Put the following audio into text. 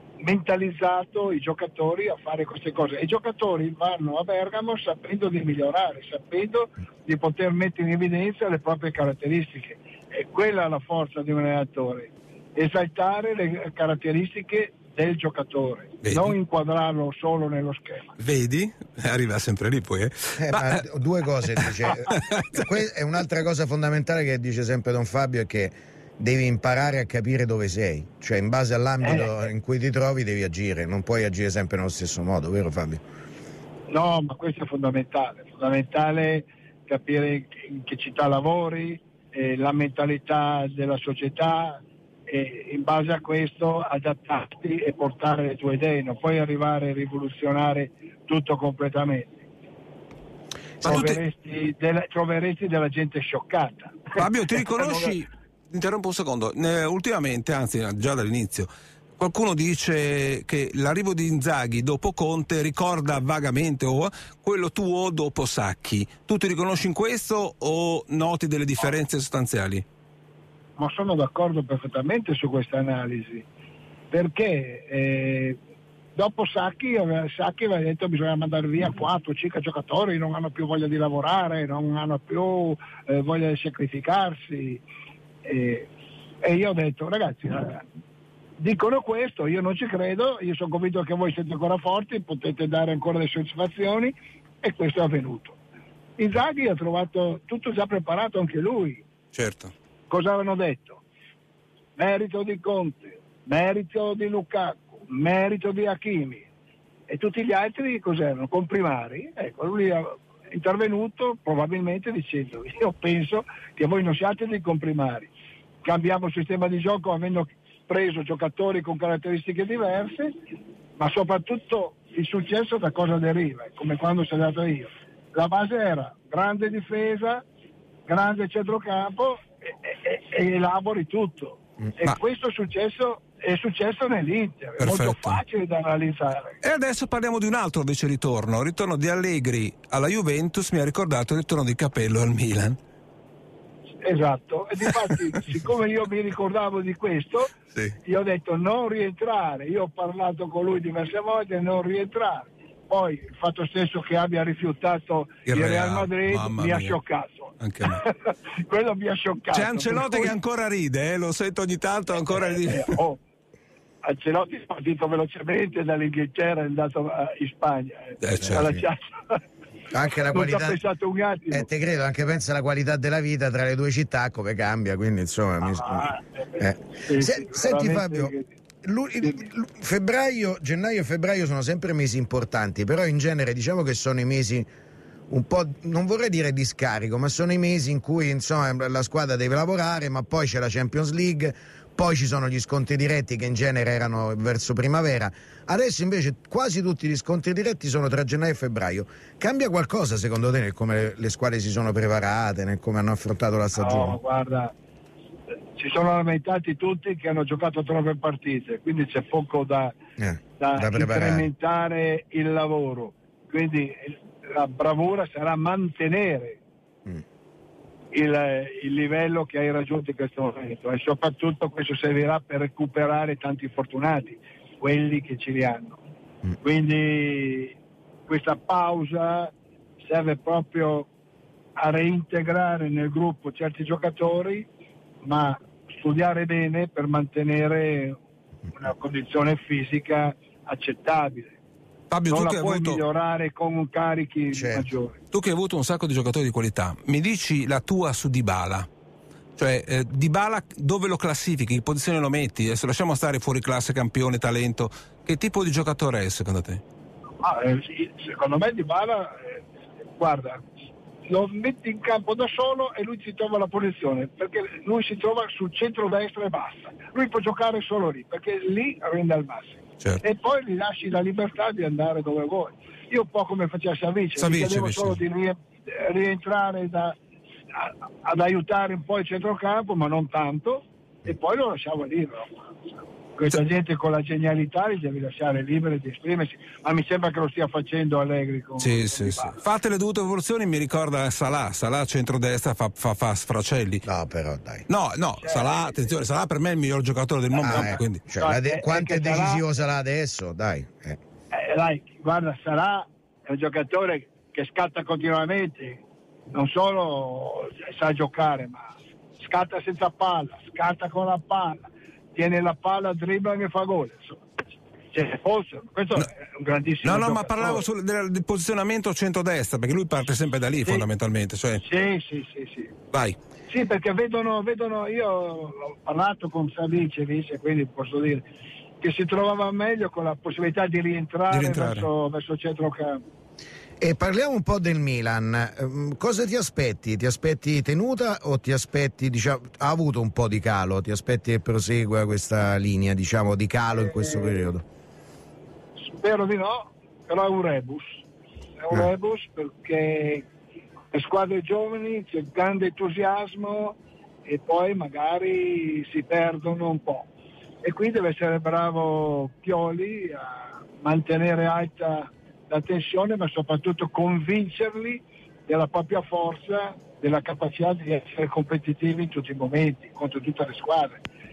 mentalizzato i giocatori a fare queste cose. E i giocatori vanno a Bergamo sapendo di migliorare, sapendo di poter mettere in evidenza le proprie caratteristiche. E quella è la forza di un allenatore, esaltare le caratteristiche del giocatore, Vedi? non inquadrarlo solo nello schema. Vedi? Arriva sempre lì poi. Eh. Eh, Ma, ma eh, due cose dice. Que- è un'altra cosa fondamentale che dice sempre Don Fabio è che devi imparare a capire dove sei, cioè in base all'ambito Eh. in cui ti trovi devi agire, non puoi agire sempre nello stesso modo, vero Fabio? No, ma questo è fondamentale, è fondamentale capire in che città lavori, eh, la mentalità della società e in base a questo adattarti e portare le tue idee, non puoi arrivare a rivoluzionare tutto completamente. Troveresti, della, troveresti della gente scioccata. Fabio, ti riconosci? Interrompo un secondo. Eh, ultimamente, anzi, già dall'inizio, qualcuno dice che l'arrivo di Inzaghi dopo Conte ricorda vagamente o quello tuo dopo Sacchi. Tu ti riconosci in questo o noti delle differenze sostanziali? ma sono d'accordo perfettamente su questa analisi, perché eh, dopo Sacchi, aveva- Sacchi aveva detto che bisogna mandare via 4-5 giocatori, non hanno più voglia di lavorare, non hanno più eh, voglia di sacrificarsi. Eh, e io ho detto, ragazzi, eh, dicono questo, io non ci credo, io sono convinto che voi siete ancora forti, potete dare ancora delle soddisfazioni e questo è avvenuto. Inzaghi ha trovato tutto già preparato anche lui, Certo. cosa avevano detto? Merito di Conte, merito di Lukaku, merito di Hakimi e tutti gli altri cos'erano? Comprimari. Ecco, lui è intervenuto probabilmente dicendo io penso che voi non siate dei comprimari, cambiamo il sistema di gioco avendo preso giocatori con caratteristiche diverse, ma soprattutto il successo da cosa deriva, come quando sono andato io. La base era grande difesa, grande centrocampo e, e- e elabori tutto. E Ma- questo successo, è successo nell'Inter, è molto facile da analizzare. E adesso parliamo di un altro invece ritorno. Il ritorno di Allegri alla Juventus mi ha ricordato il ritorno di Capello al Milan. Esatto, e difatti siccome io mi ricordavo di questo, Sì. io ho detto non rientrare, io ho parlato con lui diverse volte, non rientrare. Poi il fatto stesso che abbia rifiutato Il il, Real Madrid mi ha scioccato. Anche. Quello mi ha scioccato. C'è Ancelotti cui- che ancora ride, eh, lo sento ogni tanto ancora Eh, ride. oh, Ancelotti è partito velocemente dall'Inghilterra e è andato eh, in Spagna. eh. Eh, certo. Anche la Non ci ha qualità. pensato un attimo. Eh, te credo, anche pensa alla qualità della vita tra le due città come cambia, quindi insomma. mi- Ah, eh, Eh. sì, Se- sì, senti Fabio, che- febbraio, gennaio e febbraio sono sempre mesi importanti, però in genere diciamo che sono i mesi un po', non vorrei dire di scarico, ma sono i mesi in cui insomma, la squadra deve lavorare, ma poi c'è la Champions League, poi ci sono gli scontri diretti che in genere erano verso primavera. Adesso invece quasi tutti gli scontri diretti sono tra gennaio e febbraio. Cambia qualcosa secondo te nel come le squadre si sono preparate, nel come hanno affrontato la stagione? No, guarda, si sono lamentati tutti che hanno giocato troppe partite, quindi c'è poco da, Eh, da da incrementare il lavoro. Quindi la bravura sarà mantenere. Il, il livello che hai raggiunto in questo momento e soprattutto questo servirà per recuperare tanti fortunati, quelli che ce li hanno. Mm. Quindi questa pausa serve proprio a reintegrare nel gruppo certi giocatori, ma studiare bene per mantenere una condizione fisica accettabile. Fabio, non tu la che, puoi avuto, migliorare con carichi Certo. maggiori. tu che hai avuto un sacco di giocatori di qualità, mi dici la tua su Dybala? Cioè, eh, Dybala dove lo classifichi? In posizione lo metti? Adesso lasciamo stare fuori classe, campione, talento. Che tipo di giocatore è secondo te? Ah, eh, sì, secondo me Di Bala, eh, guarda, lo metti in campo da solo e lui si trova la posizione, perché lui si trova sul centro-destra e basta. Lui può giocare solo lì, perché lì rende al massimo. Certo. E poi gli lasci la libertà di andare dove vuoi. Io un po' come faceva Savic, Savic, gli chiedevo solo di rie- rientrare da- a- ad aiutare un po' il centrocampo, ma non tanto, e poi lo lasciavo lì. Questa gente con la genialità li devi lasciare liberi di esprimersi, ma mi sembra che lo stia facendo Allegri con Sì, con sì, sì. Fate le dovute evoluzioni, mi ricorda Salah. Salah centrodestra fa, fa, fa sfracelli. No, però dai. No, no, Salah, attenzione, Salah per me è il miglior giocatore del mondo. Ah, quindi. Cioè, No, de- quanto è, decisivo sarà adesso? Dai. eh. Eh, dai, guarda, sarà è un giocatore che scatta continuamente, non solo sa giocare, ma scatta senza palla, scatta con la palla, tiene la palla, dribbla e fa gol. Cioè, forse, questo No. è un grandissimo No, no, ma giocatore. parlavo sul, del, del posizionamento centrodestra, perché lui parte sempre da lì Sì. fondamentalmente. Cioè, Sì, sì, sì, sì. vai. Sì, perché vedono, vedono, io ho parlato con Savic, e quindi posso dire che si trovava meglio con la possibilità di rientrare, Di rientrare. verso, verso il centrocampo. E parliamo un po' del Milan. Ehm, Cosa ti aspetti? Ti aspetti tenuta o ti aspetti, diciamo, ha avuto un po' di calo? Ti aspetti che prosegua questa linea, diciamo, di calo in questo Eh, periodo? Spero di no, però è un rebus. È un Eh. rebus perché le squadre giovani c'è grande entusiasmo e poi magari si perdono un po'. E qui deve essere bravo Pioli a mantenere alta la tensione, ma soprattutto convincerli della propria forza, della capacità di essere competitivi in tutti i momenti, contro tutte le squadre